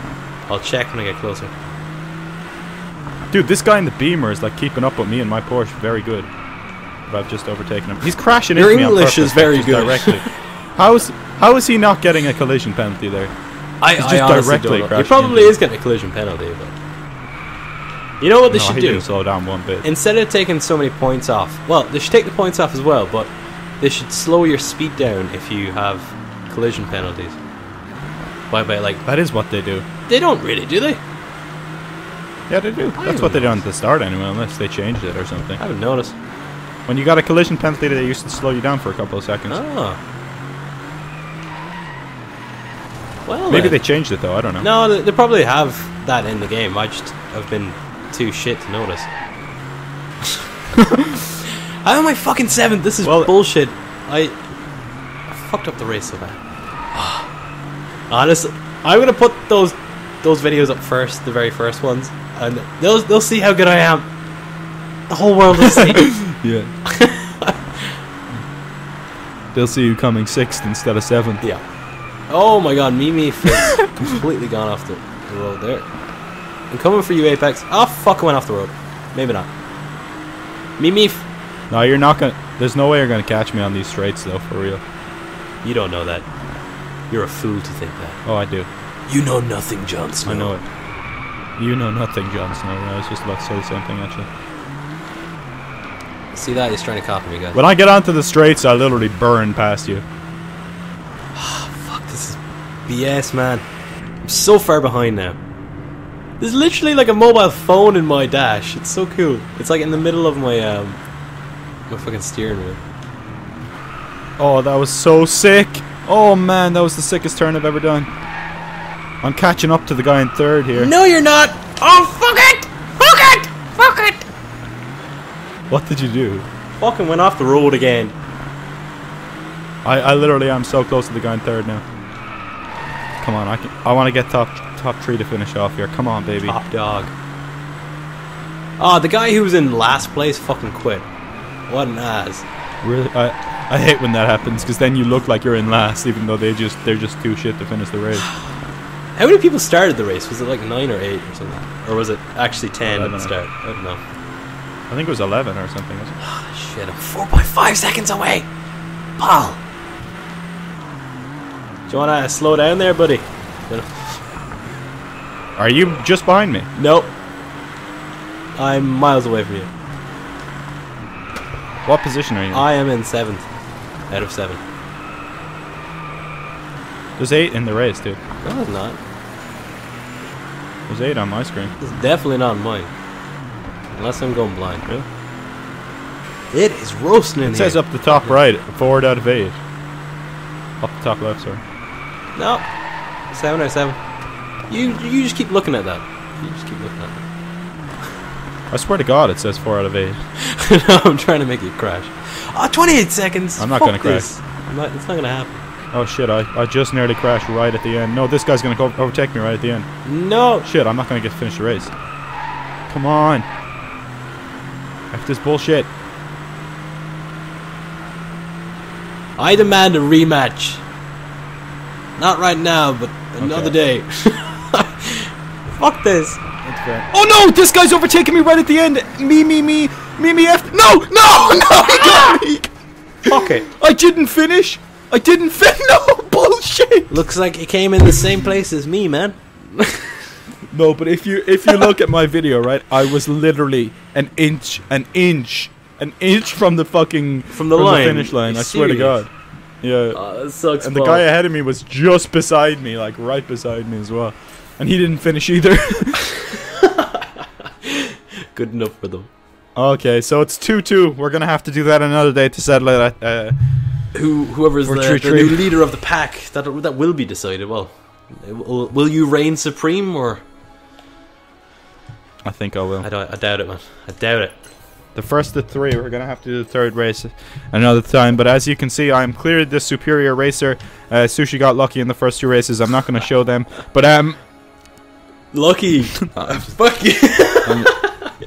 I'll check when I get closer. Dude, this guy in the Beamer is like keeping up with me and my Porsche very good. But I've just overtaken him. He's crashing Your into me on English purpose, is very just good. Directly. how is how is he not getting a collision penalty there? I, He's I just honestly directly don't know. He probably is getting a collision penalty, but you know what they no, should he do? didn't slow down one bit. Instead of taking so many points off, well, they should take the points off as well, but they should slow your speed down if you have collision penalties. By by, like that is what they do. they don't really, do they? Yeah, they do. I That's what they don't did at the start anyway, unless they changed it or something. I haven't noticed. When you got a collision penalty, they used to slow you down for a couple of seconds. Oh. Well, Maybe then. they changed it though. I don't know. No, they, they probably have that in the game. I just have been too shit to notice. How am I fucking seventh? This is Well- bullshit. I, I fucked up the race so bad. Honestly, I'm gonna put those those videos up first, the very first ones, and they'll they'll see how good I am. The whole world will see. Yeah. They'll see you coming sixth instead of seventh. yeah. Oh my god, Mimi has completely gone off the, the road there. I'm coming for you, Apex. Oh fuck, I went off the road. Maybe not. Mimi, No, you're not gonna. There's no way you're gonna catch me on these straights though, for real. you don't know that. You're a fool to think that. Oh, I do. You know nothing, Jon Snow. I know it. You know nothing, Jon Snow. I was just about to say the same thing actually. See that? He's trying to copy me, guys. When I get onto the straights, I literally burn past you. Fuck, this is BS, man. I'm so far behind now. There's literally like a mobile phone in my dash. It's so cool. It's like in the middle of my um my fucking steering wheel. Oh, that was so sick. Oh man, that was the sickest turn I've ever done. I'm catching up to the guy in third here. No, you're not. Oh, fuck it! Fuck it! Fuck it! What did you do? Fucking went off the road again. I, I literally am so close to the guy in third now. Come on, I can. I want to get top top three to finish off here. Come on, baby. Top dog. Oh, the guy who was in last place fucking quit. What an ass. Really, I I hate when that happens because then you look like you're in last, even though they just they're just too shit to finish the race. How many people started the race? Was it like nine or eight or something? Or was it actually ten at the start? I don't know. I think it was 11 or something. wasn't it? Ah, shit, I'm 4.5 seconds away! Paul! Do you wanna slow down there, buddy? Are you just behind me? Nope. I'm miles away from you. What position are you? in? I am in seventh out of seven. There's eight in the race, dude. No, it's not. There's eight on my screen. It's definitely not mine. Unless I'm going blind. Really? It is roasting in It here. says up the top right, forward out of eight. Up the top left, sorry. No. Seven out of seven. You you just keep looking at that. You just keep looking at that. I swear to God, it says four out of eight. that. I'm trying to make it crash. Ah, 28 seconds. I'm not Fuck gonna crash. this. I'm not, it's not gonna happen. Oh shit! I, I just nearly crashed right at the end. No, this guy's gonna overtake me right at the end. No. Shit! I'm not gonna get to finish the race. Come on! F this bullshit. I demand a rematch. Not right now, but another Okay. day. Fuck this. Oh no! This guy's overtaking me right at the end. Me, me, me, me, me. F. No, no, no! He got ah! me. Fuck it. I didn't finish. I didn't finish. No bullshit. Looks like it came in the same place as me, man. No, but if you if you look at my video, right, I was literally an inch, an inch, an inch from the fucking From the line? finish line. I swear to? God. Yeah. Oh, that sucks. and the guy ahead of me was just beside me, like right beside me as well, and he didn't finish either. Good enough for them. okay, so it's two two. We're gonna have to do that another day to settle it. Uh, Who, whoever's the, tree the new leader of the pack, that that will be decided. Well, will, will you reign supreme, or I think I will. I, don't, I doubt it, man. I doubt it. The first of three, we're gonna have to do the third race another time. But as you can see, I'm clearly the superior racer. Uh, Sushi got lucky in the first two races. I'm not gonna show them, but um, Lucky. Fuck you.